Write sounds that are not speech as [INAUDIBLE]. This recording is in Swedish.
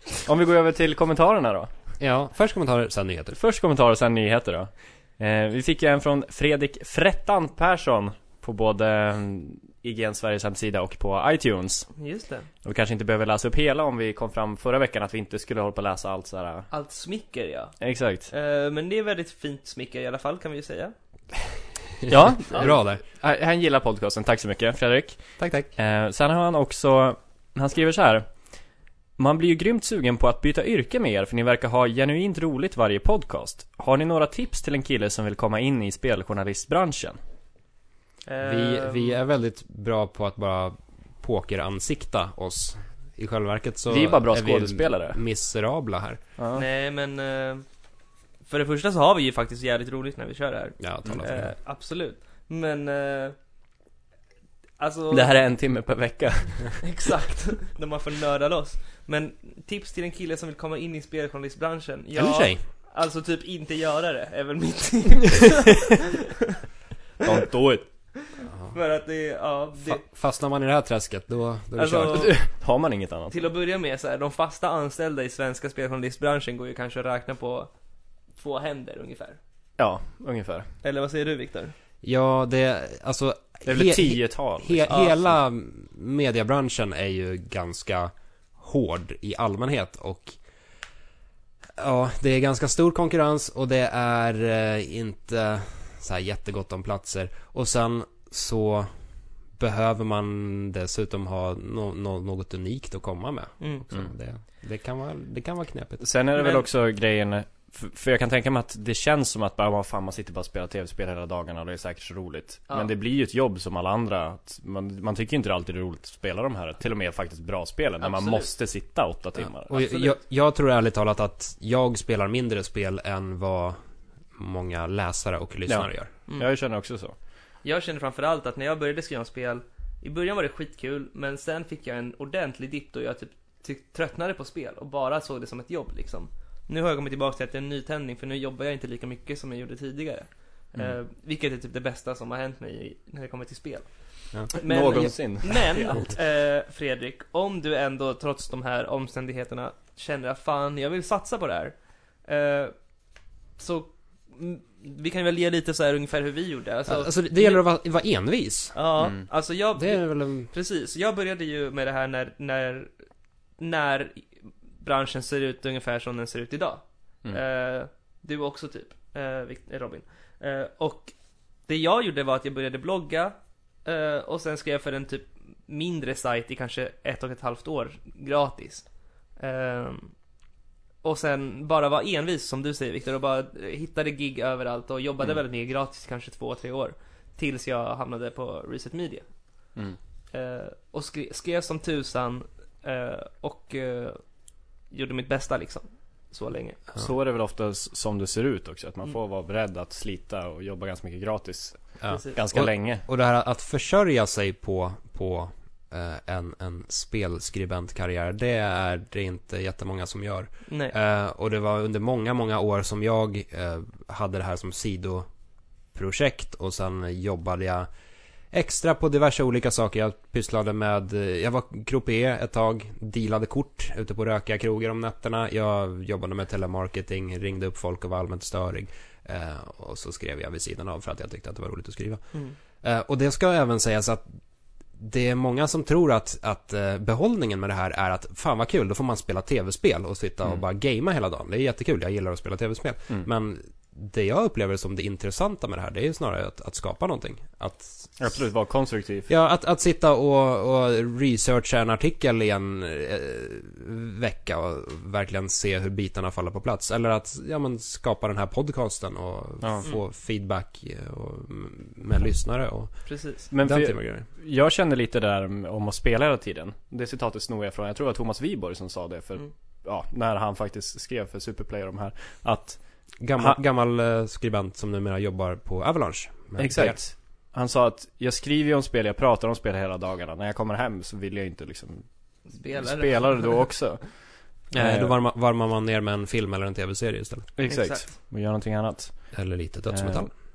Om vi går över till kommentarerna då. Ja, först kommentarer, sen nyheter. Först kommentarer, sen nyheter då. Eh, vi fick en från Fredrik Frettan Persson på både mm, IGN Sveriges hemsida och på iTunes. Just det. Och vi kanske inte behöver läsa upp hela om vi kom fram förra veckan att vi inte skulle hålla på och läsa allt så här. Allt smicker ja. Exakt. Eh, men det är väldigt fint smicker i alla fall kan vi ju säga. Ja, [LAUGHS] Bra där. han Äh, han gillar podcasten. Tack så mycket Fredrik. Tack, tack. Eh, sen har han också, han skriver så här. Man blir ju grymt sugen på att byta yrke med er för ni verkar ha genuint roligt varje podcast. Har ni några tips till en kille som vill komma in i speljournalistbranschen? Eh, Ehm. Vi, vi är väldigt bra på att bara pokeransikta oss. I själva verket så Vi är bara bra skådespelare. miserabla här. Ja. Nej men... eh, för det första så har vi ju faktiskt jävligt roligt när vi kör det här. Ja, tala för Eh, det. absolut. Men... eh, alltså... Det här är en timme per vecka. [LAUGHS] Exakt. när man får nörda loss. Men tips till en kille som vill komma in i speljournalistbranschen. Ja, Eller tjej. Alltså typ inte göra det, är väl mitt [LAUGHS] Don't do it. För att det, ja, det, Fa- fastnar man i det här träsket då, då är det Alltså, kört. [LAUGHS] Har man inget annat? till att börja med så här, de fasta anställda i svenska speljournalistbranschen går ju kanske att räkna på två händer ungefär. Ja, ungefär. Eller vad säger du Viktor? Ja, det, alltså Det är väl he- ett tiotal. he- Ja, Hela mediebranschen är ju ganska hård i allmänhet och Ja, det är ganska stor konkurrens och det är eh, inte så här jättegott om platser. Och sen så behöver man dessutom ha nå- nå- något unikt att komma med. Mm. Så det, det, kan vara, det kan vara knepigt. Sen är det väl Men- också grejen för, för jag kan tänka mig att det känns som att bara, "Vad fan man sitter bara och spelar tv-spel hela dagarna och det är säkert så roligt Ja. Men det blir ju ett jobb som alla andra att man, man tycker ju inte alltid det är roligt att spela de här Till och med faktiskt bra spelen när man Absolut. måste sitta åtta timmar Och Absolut. jag, jag tror ärligt talat att jag spelar mindre spel än vad många läsare och lyssnare gör. Jag känner också så mm. Jag känner framförallt att när jag började skriva om spel, i början var det skitkul, men sen fick jag en ordentlig dipp då jag typ ty- tröttnade på spel och bara såg det som ett jobb liksom. Nu har jag kommit tillbaka till att det är en nytändning för nu jobbar jag inte lika mycket som jag gjorde tidigare. Mm. Eh, vilket är typ det bästa som har hänt mig i- när det kommer till spel. Ja. Men- Någonsin Men eh, Fredrik, om du ändå trots de här omständigheterna känner att fan, jag vill satsa på det här. Eh, så mm, vi kan väl ge lite så här ungefär hur vi gjorde. Alltså, Alltså, det gäller att vara, vara envis. Ja, Mm. alltså jag, Det är väl en... precis. Jag började ju med det här när, när, när branschen ser ut ungefär som den ser ut idag. mm. Eh, du också typ, eh, Vic- eh, Robin. Eh, och det jag gjorde var att jag började blogga eh, och sen skrev jag för en typ mindre sajt i kanske ett och ett halvt år gratis. Eh, Och sen bara vara envis som du säger Viktor och bara eh, hittade gig överallt och jobbade Mm. väldigt mycket gratis kanske två, tre år. Tills jag hamnade på Reset Media. Mm. Eh, och skre- skrev som tusan eh, och eh, gjorde mitt bästa liksom. Så länge. Ja. Så är det väl ofta s- som det ser ut också, att man Mm. får vara beredd att slita och jobba ganska mycket gratis Ja. Precis. ganska Och- länge. Och det här att försörja sig på, på eh, en, en spelskribentkarriär, det är det inte jättemånga som gör. Nej. Eh, och det var under många, många år som jag eh, hade det här som sidoprojekt och sen jobbade jag extra på diverse olika saker. Jag pysslade med, eh, jag var croupier ett tag, dealade kort ute på rökiga krogar om nätterna. Jag jobbade med telemarketing, ringde upp folk och var allmänt störig. Eh, och så skrev jag vid sidan av för att jag tyckte att det var roligt att skriva. Mm. Eh, Och det ska även sägas att det är många som tror att, att eh, behållningen med det här är att fan vad kul, då får man spela tv-spel och sitta och Mm. bara gamea hela dagen. Det är jättekul, jag gillar att spela tv-spel. Mm. Men det jag upplever som det intressanta med det här, det är ju snarare att, att skapa någonting. Att, Absolut, vara konstruktiv. ja, att, att sitta och, och researcha en artikel i en eh, vecka och verkligen se hur bitarna faller på plats. Eller att ja, men skapa den här podcasten och Ja. Mm. få feedback eh, och, med lyssnare och Precis. Men den för, typen av grejer. Jag kände lite där om- om att spela hela tiden. Det citatet snor jag från, jag tror det var Thomas Wiborg som sa det för, Mm. ja, när han faktiskt skrev för Superplayer om här. Att, Gammal, Ha- gammal eh, skribent som numera jobbar på Avalanche. med PR. exakt. Han sa att jag skriver ju om spel, jag pratar om spel hela dagarna. När jag kommer hem så vill jag inte liksom Spelare. spela det då också. Eh, då Eh, varma, varmar man ner med en film eller en tv-serie istället. [LAUGHS] Exakt. Och gör någonting annat. Eh, Eller lite dödsmetall.